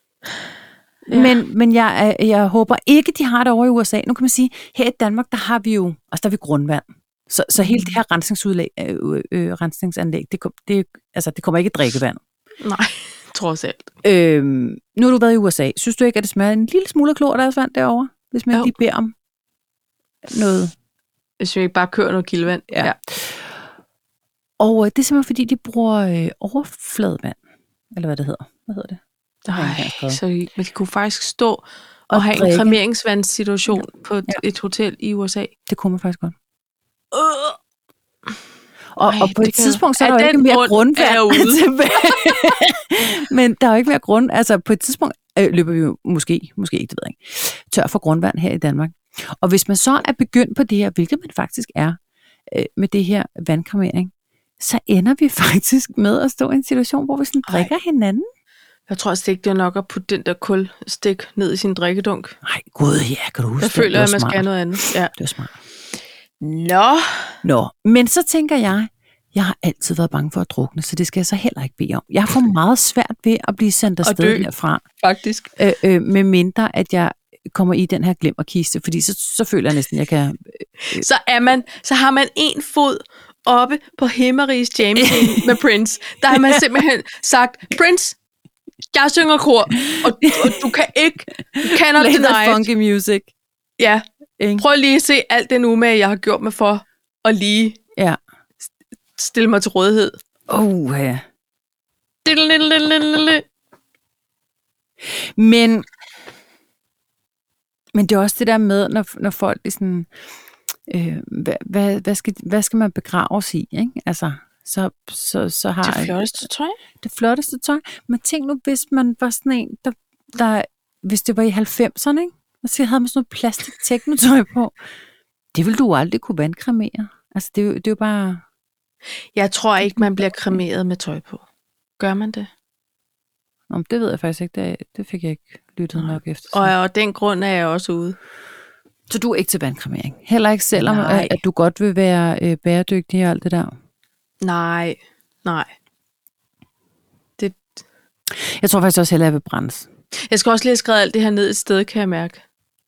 Ja. Ja. Men, men jeg, øh, jeg håber ikke, de har det over i USA. Nu kan man sige, her i Danmark, der har vi jo altså, der har vi grundvand. Så, så hele Mm. det her rensningsudlæg, øh, øh, øh, rensningsanlæg, det, kom, det, altså, det kommer ikke i drikkevand. Nej, trods alt. Øhm, nu har du været i USA. Synes du ikke, at det smager en lille smule af klordagsvand derovre, hvis man Jo. jo. lige beder om noget? Hvis vi ikke bare kører noget kildevand. Ja. Og øh, det er simpelthen, fordi de bruger øh, overfladevand, eller hvad det hedder. Hvad hedder det? Der har jeg ikke engang Nej, skrevet. så I- men de kunne faktisk stå og, og Og have en drikke. kremeringvandssituation ja. på et, ja. et hotel i USA. Det kunne man faktisk godt. Øh, Og, Ej, og på det et kan- tidspunkt, så er af der jo den ikke mere grund er jeg ude. grundvand tilbage. Men der er jo ikke mere grund. Altså, på et tidspunkt øh, løber vi jo måske, måske ikke, det ved jeg ikke, tør for grundvand her i Danmark. Og hvis man så er begyndt på det her, hvilket man faktisk er, øh, med det her vandkramering, så ender vi faktisk med at stå i en situation, hvor vi sådan Ej. drikker hinanden. jeg tror slet ikke, det er nok at putte den der kulstik ned i sin drikkedunk. Nej, gud ja, kan du huske Jeg det? Det føler, var at man smart. skal have noget andet. Ja. Det var smart. Nå, Nå, men så tænker jeg, jeg har altid været bange for at drukne, så det skal jeg så heller ikke bede om. Jeg har for meget svært ved at blive sendt afsted dø. herfra, faktisk. øh, øh, med mindre at jeg kommer i den her glemmerkiste, fordi så, så føler jeg næsten, at jeg kan... Så, er man, så har man en fod oppe på Himmeris James Dean med Prince. Der har man simpelthen sagt, Prince, jeg synger kor, og, og du kan ikke, du cannot Play deny that it." funky music. Ja, Ikke? prøv lige at se alt den umage, jeg har gjort mig for at lige Ja. stille mig til rådighed. Oh, ja. Diddle-diddle-diddle-diddle. Men, men det er også det der med, når, når folk er sådan, øh, hvad, hvad, hvad, skal, hvad skal man begraves i? Ikke? Altså, så, så, så har Det flotteste tøj. det flotteste tøj. Men tænk nu, hvis man var sådan en, der, der hvis det var i 90'erne, ikke? og så havde man sådan noget plastik teknotøj på. Det ville du aldrig kunne vandkremere. Altså, det, er jo- det er jo bare... Jeg tror ikke, man bliver kremeret med tøj på. Gør man det? Nå, men det ved jeg faktisk ikke. Det, det fik jeg ikke lyttet nok efter. Og af den grund er jeg også ude. så du er ikke til vandkremering? Heller ikke, selvom Nej. at, at du godt vil være øh, bæredygtig og alt det der? Nej, nej. Jeg tror faktisk også hellere, at jeg vil brændes. Jeg skal også lige have skrevet alt det her ned et sted, kan jeg mærke.